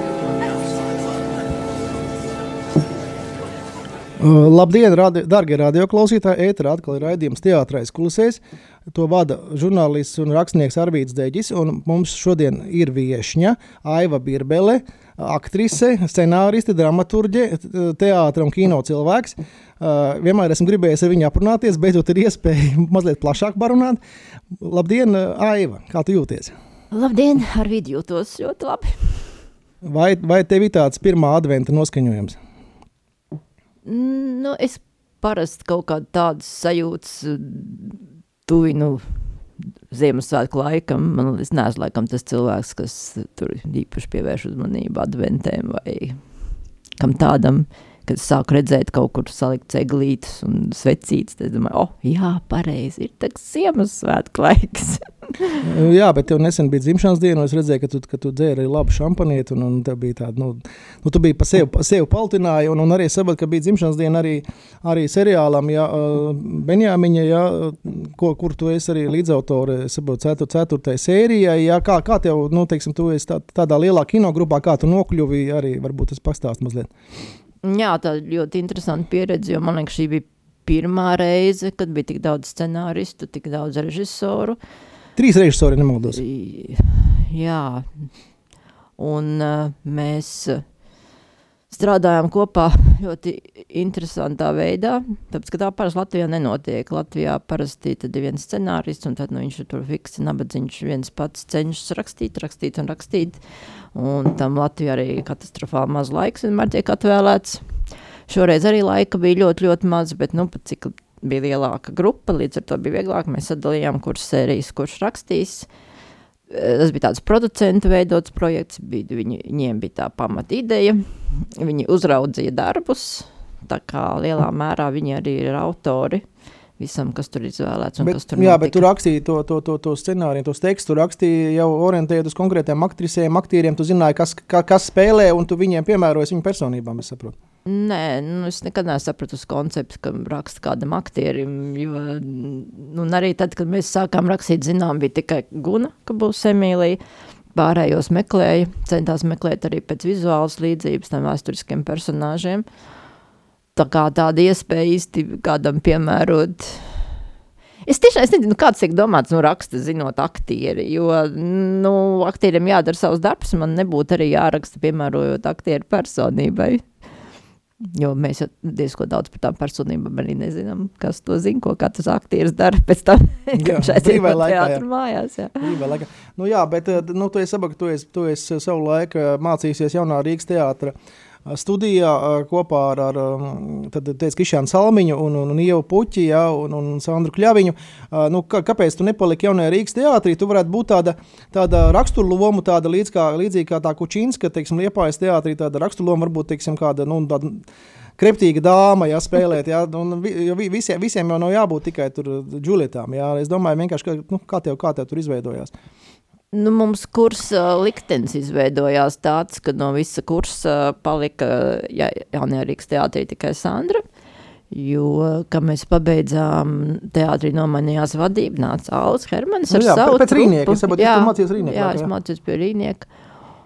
Labdien, radi, darbie radioklausītāji! Ēterā atkal ir raidījums Teātris kulisēs. To vada žurnālists un rakstnieks Arvīts Deģis. Mums šodien ir viesņa Aiva Birbele, aktrise, scenāriste, dramaturģe, teātris un kino cilvēks. Uh, vienmēr esmu gribējis ar viņu aprunāties, beidzot ir iespēja mazliet plašāk parunāt. Labdien, Aiva! Kā tu jūties? Labdien, Arvīts, jūtos ļoti labi. Vai, vai tev ir tāds pirmā adventa noskaņojums? Nu, es parasti kaut kādu tādu sajūtu tuvinu Ziemassvētku laikam. Man, es neesmu laikam tas cilvēks, kas tur īpaši pievērš uzmanību adventēm vai kam tādam. Kad sāku redzēt, kaut kur salikt ceglītes un svecītes, tad domāju, oh, jā, pareizi, ir tāds Ziemassvētku laiks. Jā, bet tev nesen bija dzimšanas diena, un es redzēju, ka tu, ka tu dzēri labu šampanieti, un, un tev bija tāda, nu, nu tu biji pa sevi, pa sevi paltināji, un, un arī sabat, ka bija dzimšanas diena arī, arī seriālam, ja, Benjāmiņa, ja, ko, kur tu esi arī līdzautore, sabat, cetur, ceturtai sērijai, ja, kā, kā tev, nu, teiksim, tu esi tā, tādā lielā kinogrupā, kā tu nokļuvi, arī varbūt tas pastāst mazliet. Jā, tā ļoti interesanta pieredze, jo man liekas, šī bija pirmā reize, kad bija tik daudz scenāristu, tik daudz režisoru, uh, Trīs režisori, nemaldos. Jā, un uh, mēs strādājām kopā ļoti interesantā veidā, tāpēc, ka tā parasti Latvijā nenotiek. Latvijā parasti ir viens scenārists, un tad nu, viņš tur fiksi nabadzīgs, viens pats cenšas rakstīt, rakstīt un rakstīt, un tam Latvijā arī katastrofāli maz laiks vienmēr tiek atvēlēts. Šoreiz arī laika bija ļoti, ļoti maz, bet, nu, cik bija lielāka grupa, līdz ar to bija vieglāk. Mēs sadalījām, kurš sērijas, kurš rakstīs. Eh, tas bija tāds producentu veidots projekts, bija, viņi, viņiem bija tā pamata ideja. Viņi uzraudzīja darbus, tā kā lielā mērā viņi arī ir autori visam, kas tur izvēlēts. Bet, tur jā, notika. bet tu rakstīji to, to, to, to scenāriju, tos tekstus, tu rakstīji jau orientējot uz konkrētiem aktrisiem, aktieriem. Tu zināji, kas, ka, kas spēlē, un tu viņiem piemērojies viņu personībām, es saprotu. Nē, nu, es nekad nesapratu konceptu, ka raksta kādam aktierim. Jo, nu, arī tad, kad mēs sākām rakstīt, zinām, bija tikai Guna, ka būs Emīlija. Pārējos meklēja, centās meklēt arī pēc vizuālas līdzības tam vēsturiskiem personāžiem. Tā kā tāda iespēja īsti kādam piemērot. Es tiešām es nezinu, kāds tiek domāts no raksta, zinot aktieri, jo nu, aktierim jādara savs darbs, man nebūtu arī jāraksta, piemērojot aktieru personībai. Jo mēs jau diezgan daudz par tām personībām arī nezinām, kas to zina, ko katrs aktieris dara pēc tam, kad aiziet no teātra mājās. Jā. Laikā. Nu, jā, bet eh, nu, tu esi, abak, tu esi, tu esi savu laiku mācījusies jaunā Rīgas teātra uh, studijā kopā ar, ar Krišānu Salmiņu un, un, un Ievu Puķi ja, un, un Sandru Kļaviņu. Nu, kā, kāpēc tu nepaliki jaunajā Rīgas teātrī? Tu varētu būt tāda, tāda raksturloma, tāda līdz kā, līdzīgi kā tā Kučinska, teiksim, Liepājas teātrī, tāda raksturloma varbūt, teiksim, kāda, nu, tāda kreptīga dāma, ja spēlēt. Ja, un visiem, visiem jau nav jābūt tikai tur džulietām. Ja. Es domāju, vienkārši, ka, nu, kā, tev, kā tev tur izveidojās. Nu, mums kursa liktenis izveidojās tāds, ka no visa kursa palika ja, jaunajā Rīgas teātrī tikai Sandra. Jo, kad mēs pabeidzām teātrī, nomainījās vadība, nāca Alans Hermanis ar nu, jā, savu pēc Rīnieka, es saprotu, jā, tu mācījies Rīniekā. Jā, es mācījos pie Rīnieka.